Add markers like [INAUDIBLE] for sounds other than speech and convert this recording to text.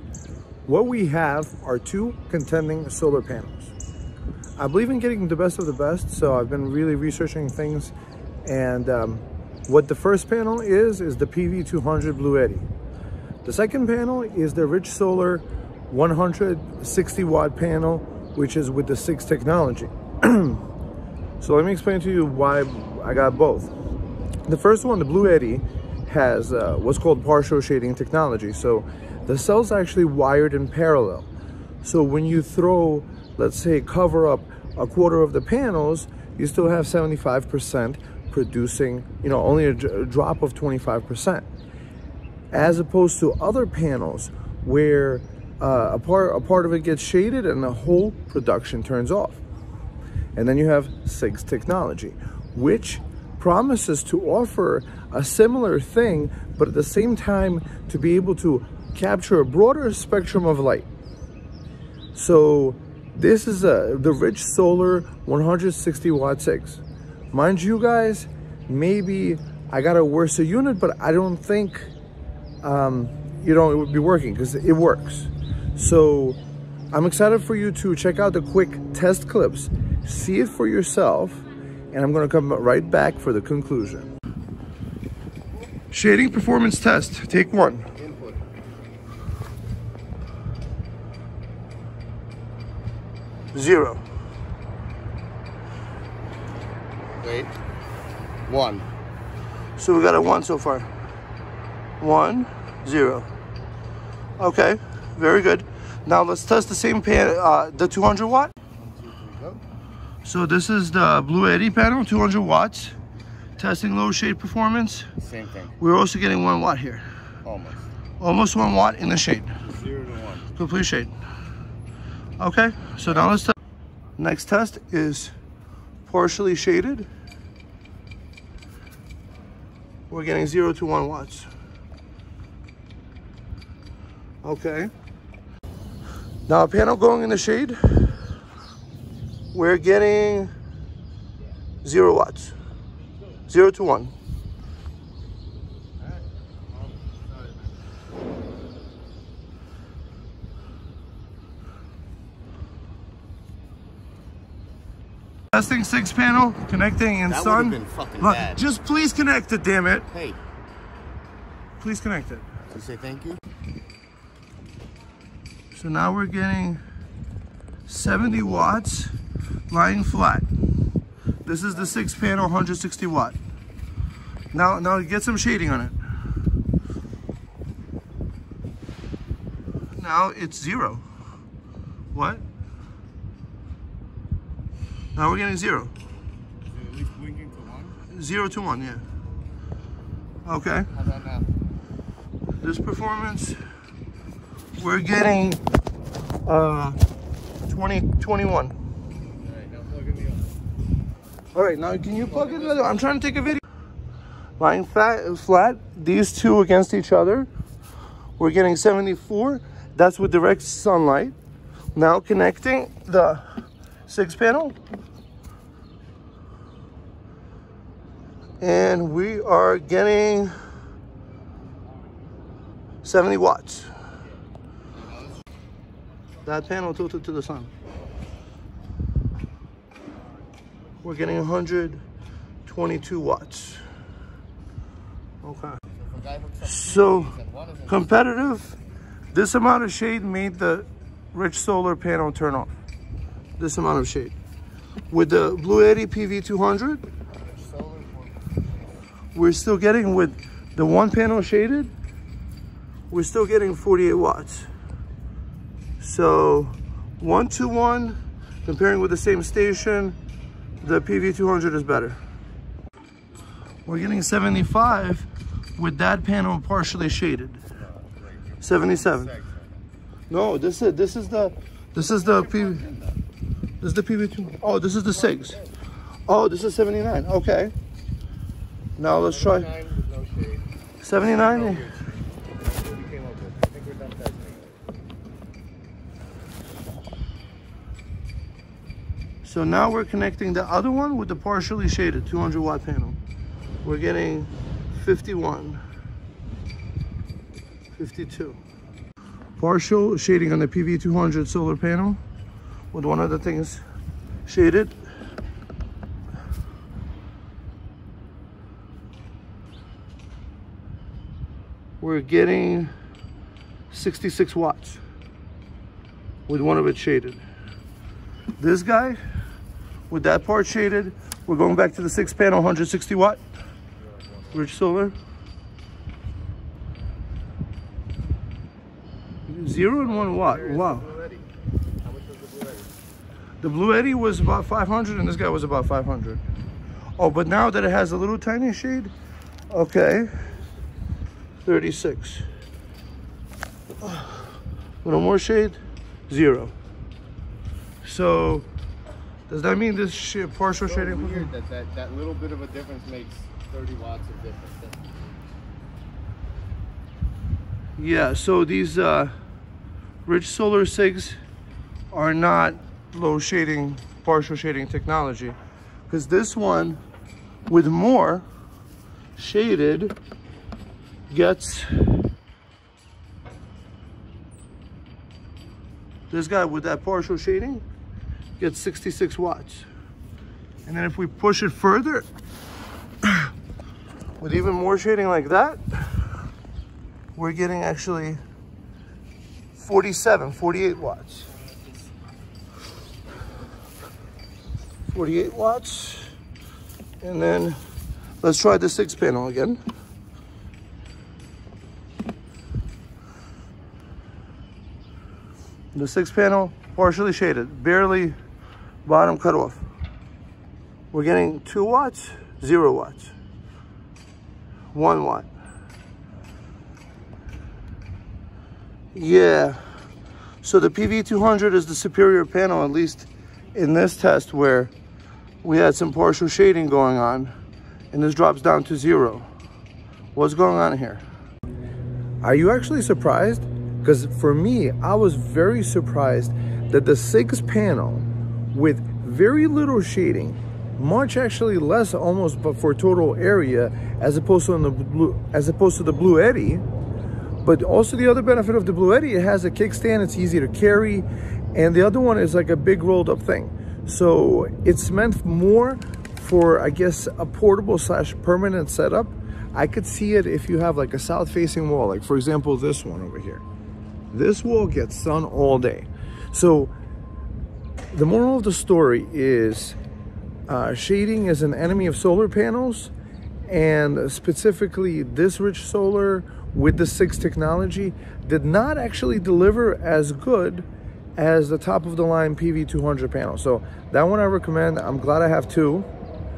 What we have are two contending solar panels. I believe in getting the best of the best so I've been really researching things and um, what the first panel is is the PV200 Bluetti. The second panel is the Rich Solar 160 watt panel which is with the CIGS technology. [CLEARS THROAT] so let me explain to you why I got both. The first one, the Bluetti, has uh, what's called partial shading technology. So the cell's actually wired in parallel. So when you throw, let's say, cover up a quarter of the panels, you still have 75% producing, you know, only a, drop of 25%. As opposed to other panels where uh, a, part, a part of it gets shaded and the whole production turns off. And then you have CIGS technology, which promises to offer a similar thing, but at the same time to be able to capture a broader spectrum of light. So this is a, the Rich Solar 160 watt CIGS. Mind you guys, maybe I got a worse unit, but I don't think, um, you know, it would be working because it works. So I'm excited for you to check out the quick test clips, see it for yourself, and I'm gonna come right back for the conclusion. Shading performance test, take one. Zero. Wait. One. So we got a one so far. One, zero. Okay, very good. Now let's test the same pan, uh, the 200 watt. So this is the Bluetti panel, 200 watts. Testing low shade performance. Same thing. We're also getting one watt here. Almost. Almost one watt in the shade. Zero to one. Complete shade. Okay, so now let's test. Next test is partially shaded. We're getting zero to one watts. Okay. Now a panel going in the shade, we're getting zero watts. Zero to one. Testing CIGS panel, connecting and That sun. would've been fucking Look, bad. just please connect it, damn it. Hey, Please connect it. you say thank you? So now we're getting 70 watts lying flat. This is the CIGS panel 160 watt. Now, now get some shading on it. Now it's zero. What? Now we're getting zero. At to one. Zero to one, yeah. Okay. How about now? this performance, we're getting uh 20, 21. Alright, now plug in the other. All right, now can you plug it in? I'm trying to take a video. Lying flat, flat, these two against each other. We're getting 74. That's with direct sunlight. Now connecting the CIGS panel. And we are getting 70 watts. That panel tilted to the sun. We're getting 122 watts. Okay. So competitive, this amount of shade made the Rich Solar panel turn off. This amount of shade. With the Bluetti PV200, we're still getting with the one panel shaded, we're still getting 48 watts. So one to one, comparing with the same station, the PV200 is better. We're getting 75 with that panel partially shaded. 77. No, this is this is the this is the PV this is the PV2. Oh, this is the CIGS. Oh, this is 79. Okay. Now let's try nine with no shade. 79. So now we're connecting the other one with the partially shaded 200 watt panel. We're getting 51. 52. Partial shading on the PV200 solar panel with one of the things shaded. We're getting 66 watts with one of it shaded. This guy, with that part shaded, we're going back to the CIGS panel 160 watt Rich Solar. Zero and one watt. Wow. the Bluetti? Was the Bluetti? The Bluetti was about 500 and this guy was about 500. Oh, but now that it has a little tiny shade, okay, 36. A Little more shade, zero. So, does that mean this partial So shading? weird that, that that little bit of a difference makes 30 watts of difference. Yeah, so these uh, Rich Solar CIGS are not low shading, partial shading technology. Because this one with more shaded gets this guy with that partial shading gets 66 watts. And then if we push it further [COUGHS] with even more shading like that, we're getting actually 47, 48 watts. 48 watts. And then let's try the CIGS panel again. The CIGS panel partially shaded, barely bottom cut off. We're getting two watts, zero watts, one watt. Yeah. So the PV200 is the superior panel, at least in this test where we had some partial shading going on and this drops down to zero. What's going on here? Are you actually surprised? Because for me, I was very surprised that the CIGS panel with very little shading, much actually less almost but for total area as opposed to the blue as opposed to the Bluetti but also the other benefit of the Bluetti, it has a kickstand, it's easy to carry. And the other one is like a big rolled up thing. So it's meant more for, I guess, a portable slash permanent setup. I could see it if you have like a south facing wall, like for example, this one over here. This wall gets sun all day. So the moral of the story is uh, shading is an enemy of solar panels and specifically this rich solar with the CIGS technology did not actually deliver as good as the top of the line PV200 panel. So that one I recommend. I'm glad I have two.